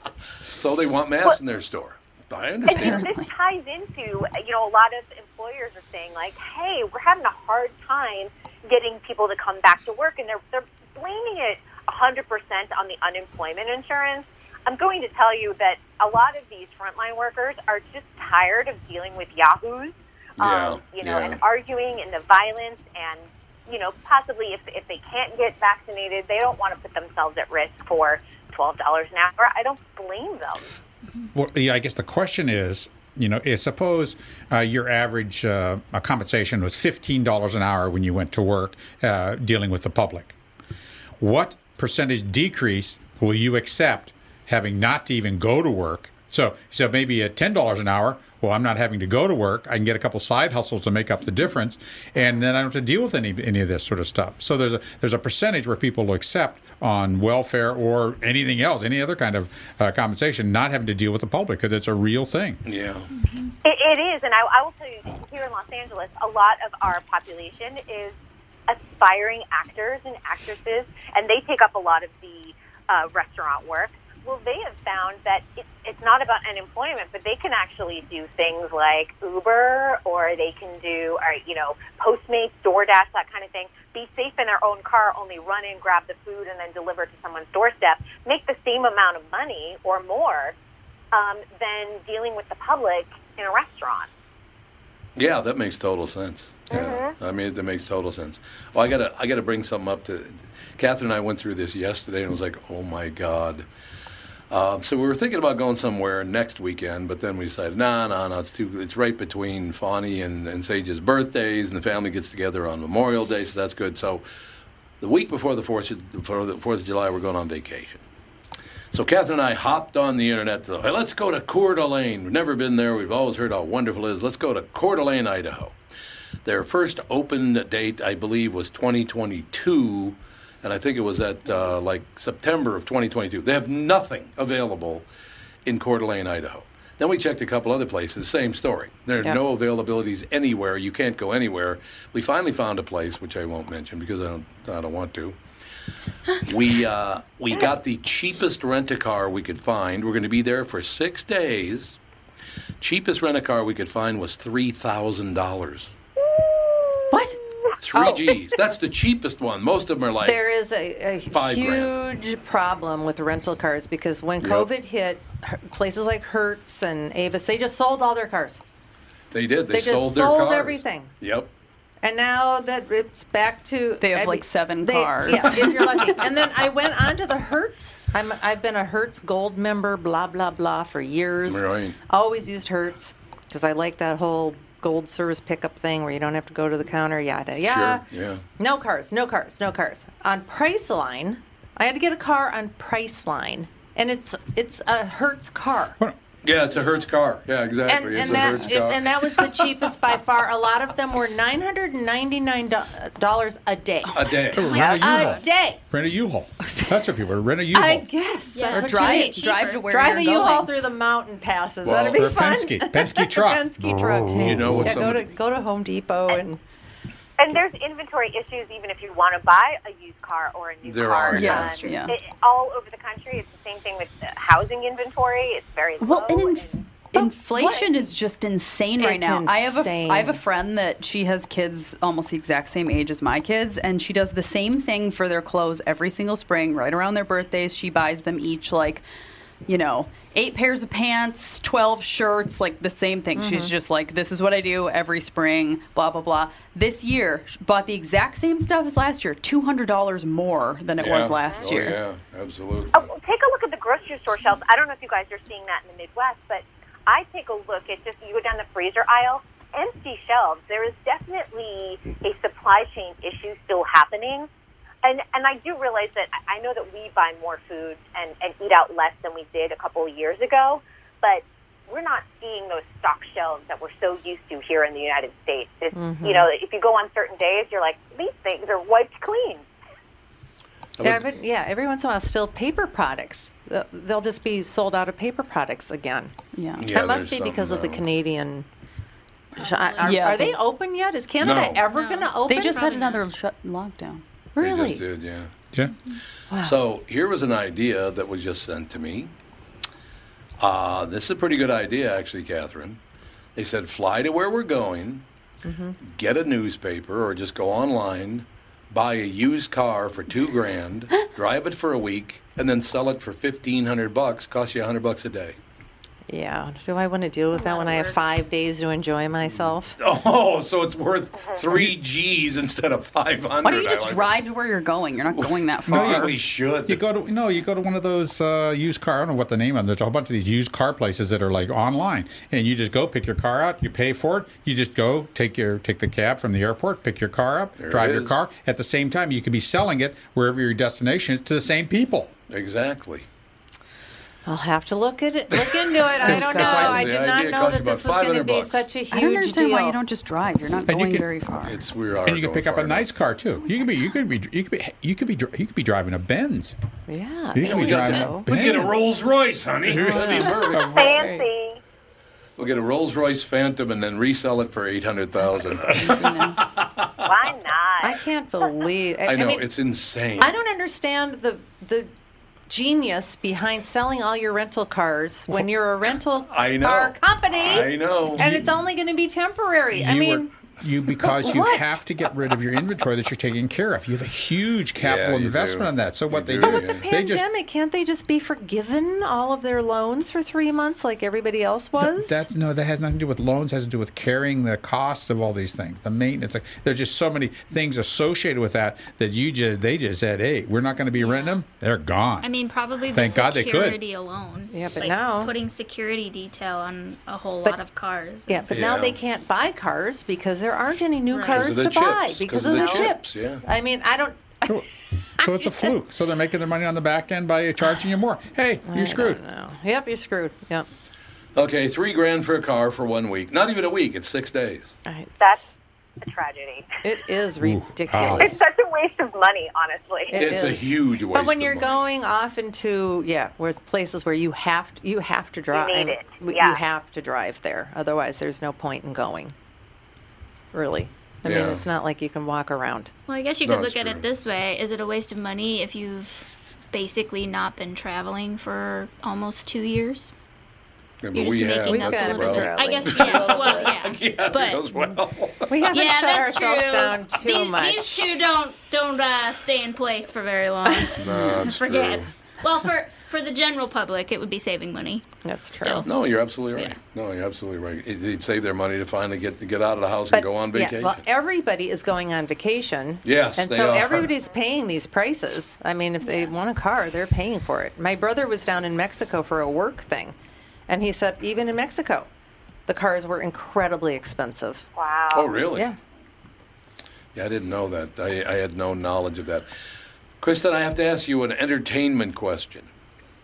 so they want masks in their store. I And you know, understand. this ties into, you know, a lot of employers are saying like, "Hey, we're having a hard time getting people to come back to work," and they're they're blaming it 100% on the unemployment insurance. I'm going to tell you that a lot of these frontline workers are just tired of dealing with yahoos, Yeah, um, you know, yeah. and arguing and the violence and you know, possibly if if they can't get vaccinated, they don't want to put themselves at risk for twelve dollars an hour. I don't blame them. Well, yeah, I guess the question is, you know, is suppose uh, your average uh, uh, compensation was fifteen dollars an hour when you went to work uh, dealing with the public. What percentage decrease will you accept having not to even go to work? So, so maybe at ten dollars an hour. Well, I'm not having to go to work. I can get a couple side hustles to make up the difference, and then I don't have to deal with any any of this sort of stuff. So there's a there's a percentage where people will accept on welfare or anything else, any other kind of uh, compensation, not having to deal with the public because it's a real thing. Yeah. It, it is, and I, I will tell you, here in Los Angeles, a lot of our population is aspiring actors and actresses, and they take up a lot of the uh, restaurant work. Well, they have found that it, it's not about unemployment, but they can actually do things like Uber, or they can do, or you know, Postmates, DoorDash, that kind of thing. Be safe in their own car, only run in, grab the food, and then deliver to someone's doorstep. Make the same amount of money or more um, than dealing with the public in a restaurant. Yeah, that makes total sense. Mm-hmm. Yeah, I mean that makes total sense. Well, I gotta I gotta bring something up to. Catherine and I went through this yesterday, and I was like, oh my god. Um, so we were thinking about going somewhere next weekend, but then we decided, no, no, no, it's too. It's right between Fawny and, and Sage's birthdays, and the family gets together on Memorial Day, so that's good. So the week before the Fourth of- before the Fourth of July, we're going on vacation. So Catherine and I hopped on the internet. To, hey, let's go to Coeur d'Alene. We've never been there. We've always heard how wonderful it is. Let's go to Coeur d'Alene, Idaho. Their first open date, I believe, was 2022, and I think it was at uh, like September of 2022. They have nothing available in Coeur d'Alene, Idaho. Then we checked a couple other places, same story. There are Yep. no availabilities anywhere. You can't go anywhere. We finally found a place, which I won't mention because I don't, I don't want to. We uh, we got the cheapest rent a car we could find. We're going to be there for six days. Cheapest rent a car we could find was three thousand dollars. What? Three Oh. G's. That's the cheapest one. Most of them are like there is a, a Five grand. huge problem with rental cars because when Yep. COVID hit, her- places like Hertz and Avis, they just sold all their cars. they did. They, just sold their sold cars. everything. Yep. And now that it's back to they have, like, seven cars. Yeah, if you're lucky. And then I went on to the Hertz. I'm, I've been a Hertz Gold member, blah blah blah, for years. Right. Always used Hertz because I like that whole Gold service pickup thing where you don't have to go to the counter. Yada yada. Sure. Yeah. No cars, no cars, no cars. On Priceline, I had to get a car on Priceline, and it's it's a Hertz car. Yeah, it's a Hertz car. Yeah, And, exactly. it's and a that Hertz car. and that was the cheapest by far. A lot of them were nine hundred and ninety nine dollars a day. a day. Rent a U-Haul. A day. Rent a U-Haul. That's what people are. Rent a U-Haul. I guess. Yeah, that's or what drive- you need. drive to where drive you're a U-Haul going. through the mountain passes. Well, That'd be or fun. Penske. Penske truck. Penske truck. too. Oh. You know what yeah, go to somebody- go to Home Depot and And there's inventory issues even if you want to buy a used car or a new There car. are, yes. Um, Yeah. it- all over the country, it's the same thing with uh, housing inventory. It's very low. Well, and inf- and- inflation is just insane right It's now. I have a I have a insane. friend that she has kids almost the exact same age as my kids, and she does the same thing for their clothes every single spring, right around their birthdays. She buys them each like, you know, eight pairs of pants, twelve shirts, like the same thing. Mm-hmm. She's just like, this is what I do every spring. Blah blah blah. This year, she bought the exact same stuff as last year, two hundred dollars more than it yeah. was last oh, year. Yeah, absolutely. Oh, well, take a look at the grocery store shelves. I don't know if you guys are seeing that in the Midwest, but I take a look at just you go down the freezer aisle, empty shelves. There is definitely a supply chain issue still happening. And, and I do realize that I- I know that we buy more food and, and eat out less than we did a couple of years ago, but we're not seeing those stock shelves that we're so used to here in the United States. It's, Mm-hmm. You know, if you go on certain days, you're like, these things are wiped clean. yeah, but yeah, every once in a while, still paper products. They'll- They'll just be sold out of paper products again. Yeah. Yeah, that must there's be because of the something, uh, Canadian. Are, Yeah, are they they- open yet? Is Canada No. ever going to open? They just had another shut lockdown. They really. just did, yeah. Yeah. So here was an idea that was just sent to me. Uh, this is a pretty good idea, actually, Catherine. They said, fly to where we're going, Mm-hmm. get a newspaper, or just go online, buy a used car for two grand, drive it for a week, and then sell it for fifteen hundred bucks. Cost you hundred bucks a day. Yeah. Do I want to deal with that when I have five days to enjoy myself? Oh, so it's worth Uh-huh. three G's instead of five hundred. Why don't you just drive to where you're going? You're not going that No, far. you- we should. You go to no, you go to one of those uh, used car. I don't know what the name of. them. There's a whole bunch of these used car places that are like online, and you just go pick your car out. You pay for it. You just go take your take the cab from the airport, pick your car up, There drive it your is. car. At the same time, you could be selling it wherever your destination is to the same people. exactly. I'll have to look at it. Look into it. I don't know. Because I the did idea not know costs that about this was going to 500 be bucks. such a I don't huge understand deal. why you don't just drive. You're not And you going can- very far. It's we are. and you could going pick up far a enough. nice car too. You could be you could be you could be you could be dri- you could be driving a Benz. Yeah. You can there be you driving go. a We Benz. get a Rolls Royce, honey. That'd be perfect. Fancy. We'll get a Rolls Royce Phantom and then resell it for eight hundred thousand. Craziness. Why not? I can't believe. I, I know mean, it's insane. I don't understand the the genius behind selling all your rental cars when you're a rental I know. car company. I know. And it's only going to be temporary. I you mean, are- you because you What? have to get rid of your inventory that you're taking care of. You have a huge capital you do. investment on that. So what You they do, do, But with the they pandemic, just can't they just be forgiven all of their loans for three months like everybody else was? That's no, that has nothing to do with loans. Has to do with carrying the costs of all these things, the maintenance. Like, there's just so many things associated with that that you just they just said, hey, we're not going to be renting them. They're gone. I mean, probably the Thank God they could. security alone. Yeah, but Like, now- putting security detail on a whole But- lot of cars. yeah, is- but now Yeah. they can't buy cars because there aren't any new Right. cars Because of to the buy chips. because of the, chips. yeah. I mean, I don't. so, so it's a fluke. So they're making their money on the back end by charging you more. Hey, you're screwed. No. Yep, you're screwed. Yep. Okay, three grand for a car for one week. Not even a week. It's six days. It's- That's a tragedy. it is It's ridiculous. such a waste of money, honestly. It It's a is. huge But waste when of you're money. going off into yeah, where it's places where you have to, you have to drive, need it. w- Yeah. you have to drive there. Otherwise, there's no point in going. Really, I Yeah. mean, it's not like you can walk around. Well, I guess you No, could it's look at true. it this way: Is it a waste of money if you've basically not been traveling for almost two years? Yeah, but You're we just have, making up that's a the little bit. problem. I guess yeah. Well, yeah. but we haven't yeah, shut that's ourselves true. down too these, much. These two don't don't uh, stay in place for very long. No, it's Forget. true. Well, for for the general public, it would be saving money. That's true. No, you're absolutely right. No, you're absolutely right. It- They'd save their money to finally get to get out of the house and go on vacation. Yeah, well, everybody is going on vacation. Yes, and they so are. everybody's paying these prices. I mean, if they want a car, they're paying for it. My brother was down in Mexico for a work thing, and he said even in Mexico, the cars were incredibly expensive. Wow. Oh, really? Yeah. Yeah, I didn't know that. I, I had no knowledge of that. Kristen, I have to ask you an entertainment question.